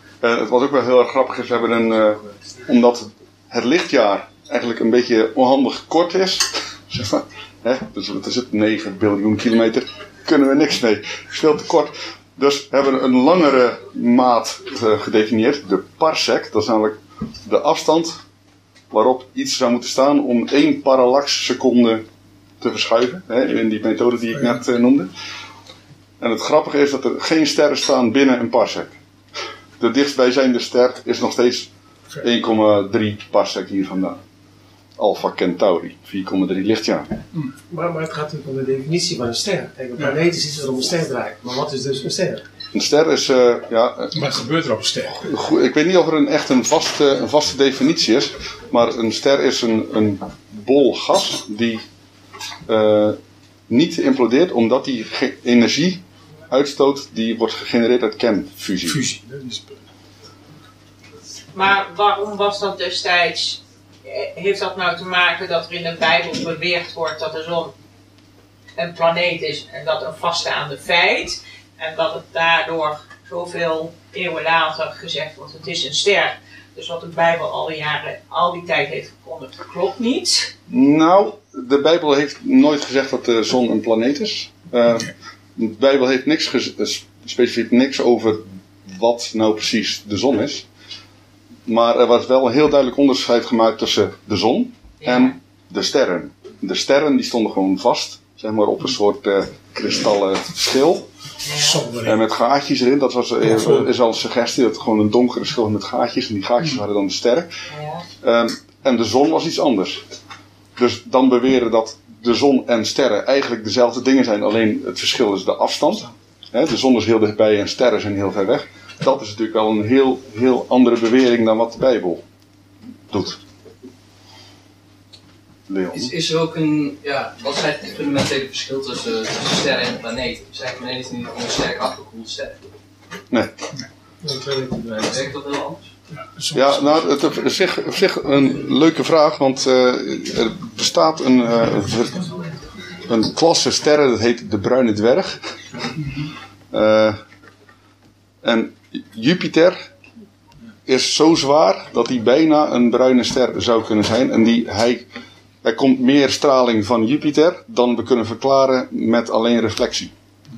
Uh, het was ook wel heel erg grappig. We hebben een, uh, omdat het lichtjaar eigenlijk een beetje onhandig kort is. zeg maar, hè, dus wat is het? 9 biljoen kilometer. Kunnen we niks mee. Veel te kort. Dus hebben we een langere maat uh, gedefinieerd. De parsec. Dat is namelijk de afstand waarop iets zou moeten staan om één parallax seconde te verschuiven. Hè, in die methode die ik net uh, noemde. En het grappige is dat er geen sterren staan binnen een parsec. De dichtstbijzijnde ster is nog steeds 1,3 parsec hier vandaan. Alpha Centauri, 4,3 lichtjaar. Maar, maar het gaat natuurlijk om de definitie van een ster. Kijk, een planeet is iets wat om een ster draait. Maar wat is dus een ster? Een ster is, uh, ja... Wat gebeurt er op een ster? Goed, ik weet niet of er een, echt een vaste, een vaste definitie is. Maar een ster is een, een bol gas die uh, niet implodeert omdat die energie uitstoot die wordt gegenereerd uit kernfusie. Fusie. Dat is Maar waarom was dat destijds? Eh, Heeft dat nou te maken dat er in de Bijbel beweerd wordt dat de zon een planeet is en dat een vaststaande feit? En dat het daardoor zoveel eeuwen later gezegd wordt: het is een ster. Dus wat de Bijbel al die jaren, al die tijd heeft verkondigd, klopt niet. Nou, de Bijbel heeft nooit gezegd dat de zon een planeet is. Eh, de Bijbel heeft niks eh, specifiek niks over wat nou precies de zon is. Maar er was wel een heel duidelijk onderscheid gemaakt tussen de zon en de sterren. De sterren die stonden gewoon vast, zeg maar op een soort eh, kristallen schil. En met gaatjes erin, dat was, eh, is al een suggestie, dat het gewoon een donkere schil met gaatjes. En die gaatjes waren dan de sterren. Ja. Ehm, en de zon was iets anders. Dus dan beweren dat de zon en sterren eigenlijk dezelfde dingen zijn, alleen het verschil is de afstand. Hè, de zon is heel dichtbij en sterren zijn heel ver weg. Dat is natuurlijk wel een heel, heel andere bewering dan wat de Bijbel doet. Leon. Is, is er ook een, ja, wat is het fundamentele verschil tussen, tussen sterren en planeten? Zijn planeten niet gewoon sterk afgekoeld sterren? Nee. Dat weet ik niet. Werkt dat heel anders? Ja, nou, het is op zich, op zich een leuke vraag, want eh, er bestaat een, eh, een klasse sterren, dat heet de bruine dwerg. Eh, en Jupiter is zo zwaar dat hij bijna een bruine ster zou kunnen zijn. En die, hij, er komt meer straling van Jupiter dan we kunnen verklaren met alleen reflectie.